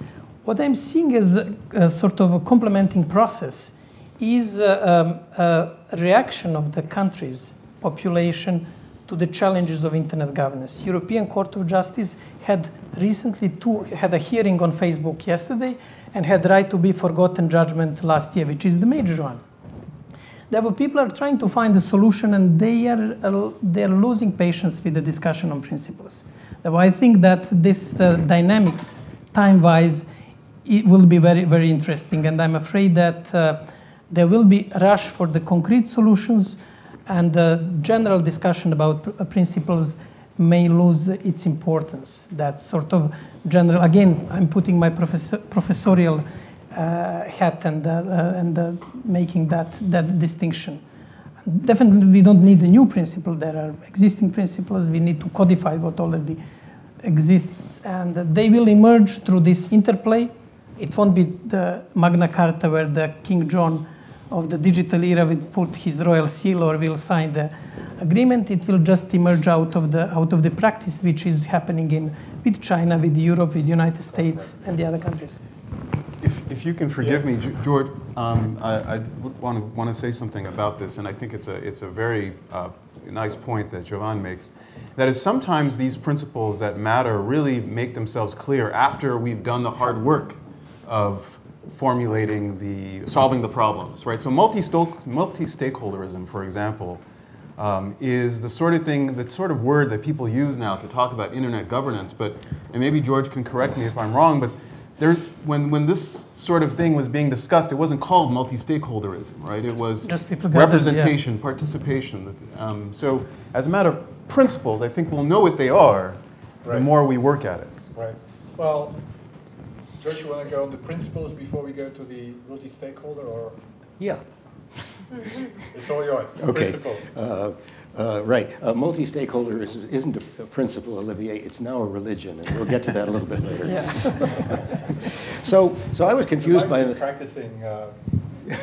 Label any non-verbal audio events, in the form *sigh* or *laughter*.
What I'm seeing as a, a sort of a complementing process is uh, um, a reaction of the country's population to the challenges of internet governance. European Court of Justice had recently two, had a hearing on Facebook yesterday and had right to be forgotten judgment last year, which is the major one. Therefore, people are trying to find a solution and they are, uh, they are losing patience with the discussion on principles. I think that this uh, dynamics, time-wise, it will be very, very interesting. And I'm afraid that uh, there will be a rush for the concrete solutions and the general discussion about pr- uh, principles may lose its importance. That sort of general, again, I'm putting my professor, professorial uh, hat and, uh, uh, and uh, making that, that distinction. Definitely, we don't need a new principle. There are existing principles. We need to codify what already exists, and they will emerge through this interplay. It won't be the Magna Carta where the King John of the digital era will put his royal seal or will sign the agreement. It will just emerge out of the out of the practice which is happening in with China, with Europe, with the United States, and the other countries. If, if you can forgive me, George, um, I, I would want to, want to say something about this, and I think it's a, it's a very uh, nice point that Jovan makes. That is, sometimes these principles that matter really make themselves clear after we've done the hard work of formulating the, solving the problems, right? So multi-sto- multi-stakeholderism, for example, um, is the sort of thing, the sort of word that people use now to talk about internet governance. But, and maybe George can correct me if I'm wrong, but there, when, when this sort of thing was being discussed, it wasn't called multi-stakeholderism, right? It was just people gathered, yeah. representation, participation. Um, so, as a matter of principles, I think we'll know what they are the more we work at it. Right. Well, George, you want to go on the principles before we go to the multi-stakeholder, or Yeah. it's all yours? Okay. Principles. Uh, uh, Right. Uh, Multi-stakeholder is- isn't a a principle, Olivier. It's now a religion, and we'll get to that a little bit later. Yeah. *laughs* So, so I was confused by, the practicing, uh,